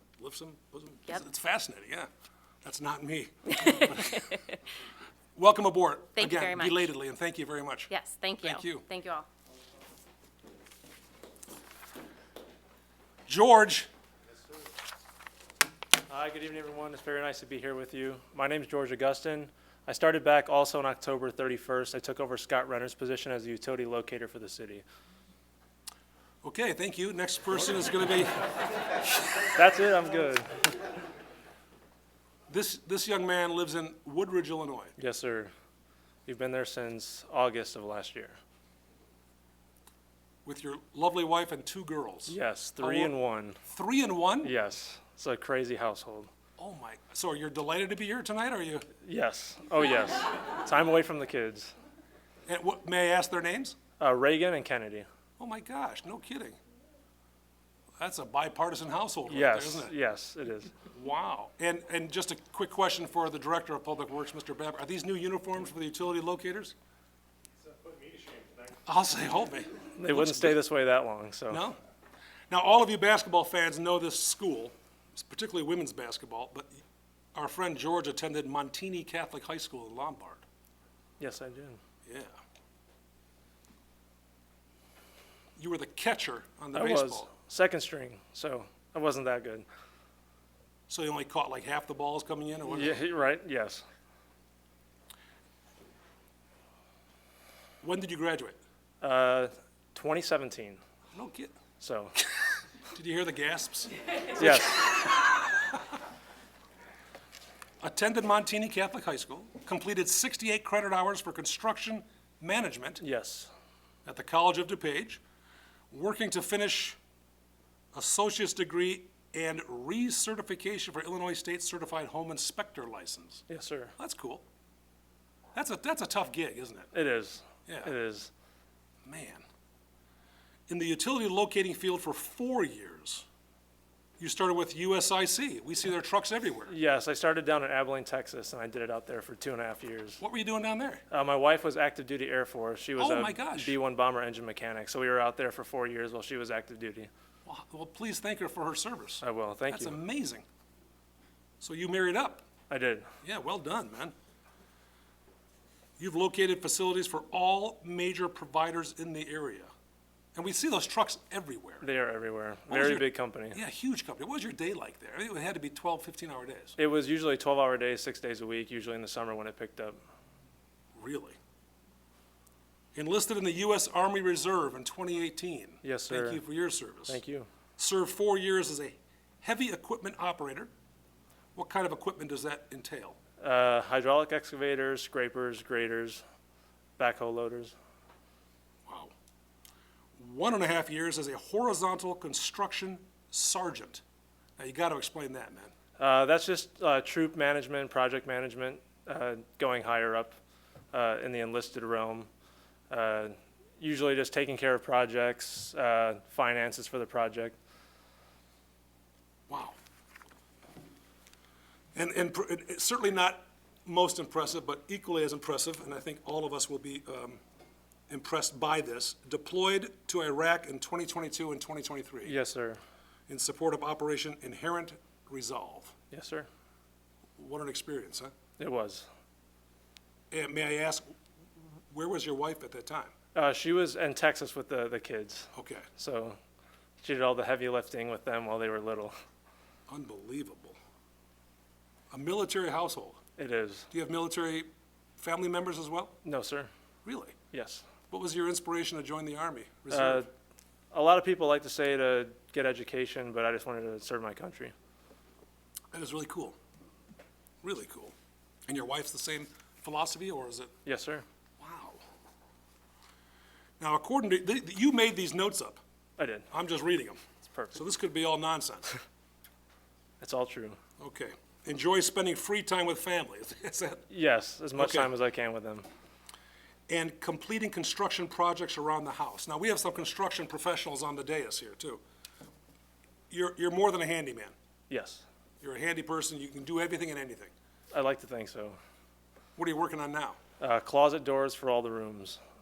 lifts them, pulls them. It's- Yep. It's fascinating, yeah. That's not me. Welcome aboard. Thank you very Again, much. belatedly, and thank you very much. Yes, thank you. Thank you. Thank you all. George, Hi, good evening, everyone. It's very nice to be here with you. My name is George Augustin. I started back also on October 31st. I took over Scott Renner's position as the utility locator for the city. okay, thank you. Next person is gonna be, That's it, I'm good. this, this young man lives in Woodridge, Illinois. Yes, sir. You've been there since August of last year. with your lovely wife and two girls. Yes, three lo- and one. Three and one? Yes, it's a crazy household. Oh my, so you're delighted to be here tonight, are you? Yes, oh yes. Time away from the kids. And what, may I ask their names? Uh, Reagan and Kennedy. Oh my gosh, no kidding. That's a bipartisan household right there, Yes, isn't it? yes, it is. Wow. And, and just a quick question for the Director of Public Works, Mr. Babbitt. Are these new uniforms for the utility locators? I'll say, hope me. They wouldn't stay this way that long, so. No? Now, all of you basketball fans know this school, particularly women's basketball, but our friend George attended Montini Catholic High School in Lombard. Yes, I do. Yeah. You were the catcher on the I baseball. was second string, so I wasn't that good. So you only caught like half the balls coming in or what? Yeah, right, yes. When did you graduate? Uh, 2017, No kid. so, Did you hear the gasps? yes, Attended Montini Catholic High School, completed 68 credit hours for construction management yes, at the College of DuPage, working to finish associate's degree and recertification for Illinois State Certified Home Inspector license. yes, sir. That's cool. That's a, that's a tough gig, isn't it? It is. Yeah. It is. Man. In the utility locating field for four years. You started with USIC. We see their trucks everywhere. Yes, I started down in Abilene, Texas, and I did it out there for two and a half years. What were you doing down there? Uh, my wife was active duty Air Force. She was Oh, a my gosh. B-1 bomber engine mechanic, so we were out there for four years while she was active duty. Well, h- well, please thank her for her service. I will, Oh, thank That's you. amazing. So you married up. I did. Yeah, well done, man. You've located facilities for all major providers in the area. And we see those trucks everywhere. They are everywhere. was Very your- big company. Oh, Yeah, huge company. What was your day like there? I mean, It had to be 12, 15-hour days. It was usually 12-hour days, six days a week, usually in the summer when it picked up. Really? Enlisted in the U.S. Army Reserve in 2018. Yes, sir. Thank you for your service. Thank you. Served four years as a heavy equipment operator. What kind of equipment does that entail? Uh, hydraulic excavators, scrapers, graders, backhoe loaders. Wow. One and a half years as a horizontal construction sergeant. Now, you got to explain that, man. Uh, that's just uh, troop management, project management, uh, going higher up uh, in the enlisted realm. Uh, usually just taking care of projects, uh, finances for the project. Wow. And, and pr- it- it's certainly not most impressive, but equally as impressive, and I think all of us will be um, impressed by this, deployed to Iraq in 2022 and 2023 Yes, sir. in support of Operation Inherent Resolve. Yes, sir. What an experience, huh? It was. And may I ask, where was your wife at that time? Uh, she was in Texas with the, the kids, Okay, so she did all the heavy lifting with them while they were little. unbelievable. A military household. It is. Do you have military family members as well? No, sir. Really? Yes. What was your inspiration to join the Army Uh, Reserve? a lot of people like to say to get education, but I just wanted to serve my country. That is really cool. Really cool. And your wife's the same philosophy, or is it? Yes, sir. Wow. Now, according to, th- th- you made these notes up. I did. I'm just reading them. It's perfect. So this could be all nonsense. It's all true. Okay. Enjoy spending free time with family. Is that? Yes, as much Okay. time as I can with them. And completing construction projects around the house. Now, we have some construction professionals on the dais here, too. You're, you're more than a handyman. Yes, You're a handy person. You can do everything and anything. I like to think so. What are you working on now? Uh, closet doors for all the rooms,